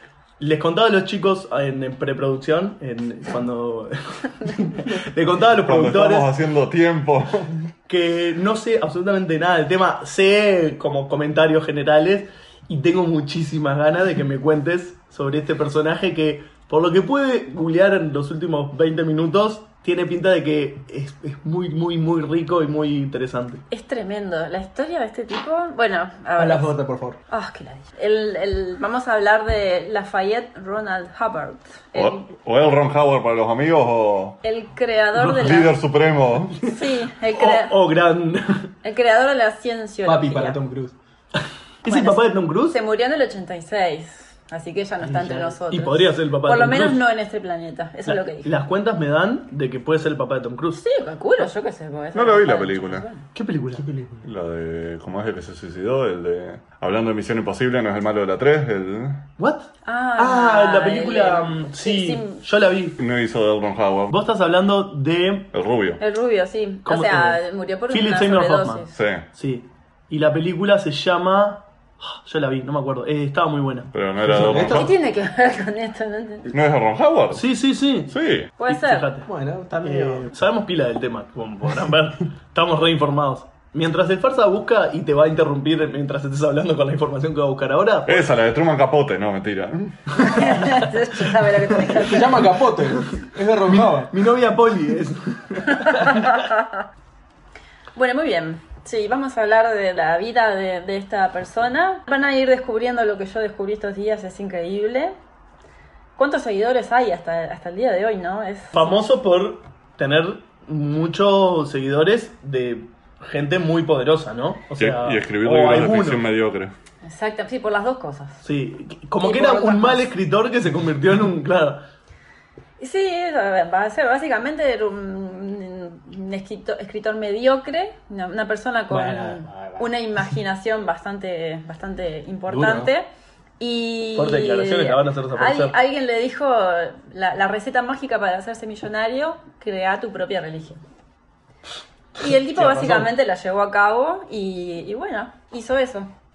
Les contaba a los chicos en, en preproducción, en, cuando... le contaba a los Cuando productores... estamos haciendo tiempo. que no sé absolutamente nada del tema, sé como comentarios generales y tengo muchísimas ganas de que me cuentes sobre este personaje que, por lo que pude googlear en los últimos 20 minutos, tiene pinta de que es, es muy, muy, muy rico y muy interesante. Es tremendo. La historia de este tipo... Bueno, A la ahora... foto, por favor. Ah, qué ladilla. El, el- vamos a hablar de Lafayette Ronald Hubbard, O, Oh. el, o el Ron Howard para los amigos o el creador de la... líder supremo. Sí, el, crea- O, o Oh, gran... el creador de la ciencia. Papi para Tom Cruise. ¿Es el Bueno, papá de Tom Cruise? Se murió en el 86, así que ya no está entre nosotros. Y podría ser el papá de Por lo Tom menos Cruise. no en este planeta, eso es lo que dije. Las cuentas me dan de que puede ser el papá de Tom Cruise. Sí, calculo, yo qué sé. puede ser No la vi el papá la de película. Chachapán. ¿Qué película? La de. ¿Cómo es el que se suicidó? El de. Hablando de Misión Imposible, no es el malo de la 3. El, ¿What? Ah, la película... el- mm, sí, sí. yo la vi. no hizo de Ron Howard. Vos estás hablando de... El rubio. El rubio, sí. O ¿Cómo sea, te- murió por Philip una Seymour Hoffman. sobredosis. Sí. Sí. Y la película se llama. Yo la vi, no me acuerdo. Eh, estaba muy buena. Pero no era de Ron ¿Qué Howard. tiene que ver con esto? No entiendo. ¿No es de Ron Howard? Sí, sí, sí. Sí. Puede Y ser. fíjate, Bueno, está eh, medio. sabemos pila del tema, como podrán ver. Estamos reinformados. Mientras el farsa busca y te va a interrumpir mientras estés hablando con la información que va a buscar ahora. Esa, la de Truman Capote, no, mentira. Yo sabe lo que tenés que Se hacer. llama Capote. Es de Ron Howard. Mi novia Polly es. Bueno, muy bien. Sí, vamos a hablar de la vida de, de esta persona. Van a ir descubriendo lo que yo descubrí estos días, es increíble. ¿Cuántos seguidores hay hasta, hasta el día de hoy, no? Es Famoso por tener muchos seguidores de gente muy poderosa, ¿no? O Y, y escribir libros de ficción mediocre. Exacto, sí, por las dos cosas. Sí, como Y que era por otras un mal más. escritor que se convirtió en un. Claro. Y sí, a ver, va a ser básicamente era un, un escritor, escritor mediocre, una, una persona con Bueno, bueno, bueno. una imaginación bastante, bastante importante. Y Fuertes declaraciones la van a hacer desaparecer. al- alguien le dijo la, la receta mágica para hacerse millonario, crea tu propia religión. Y el tipo Tiene básicamente la llevó a cabo y, y bueno, hizo eso.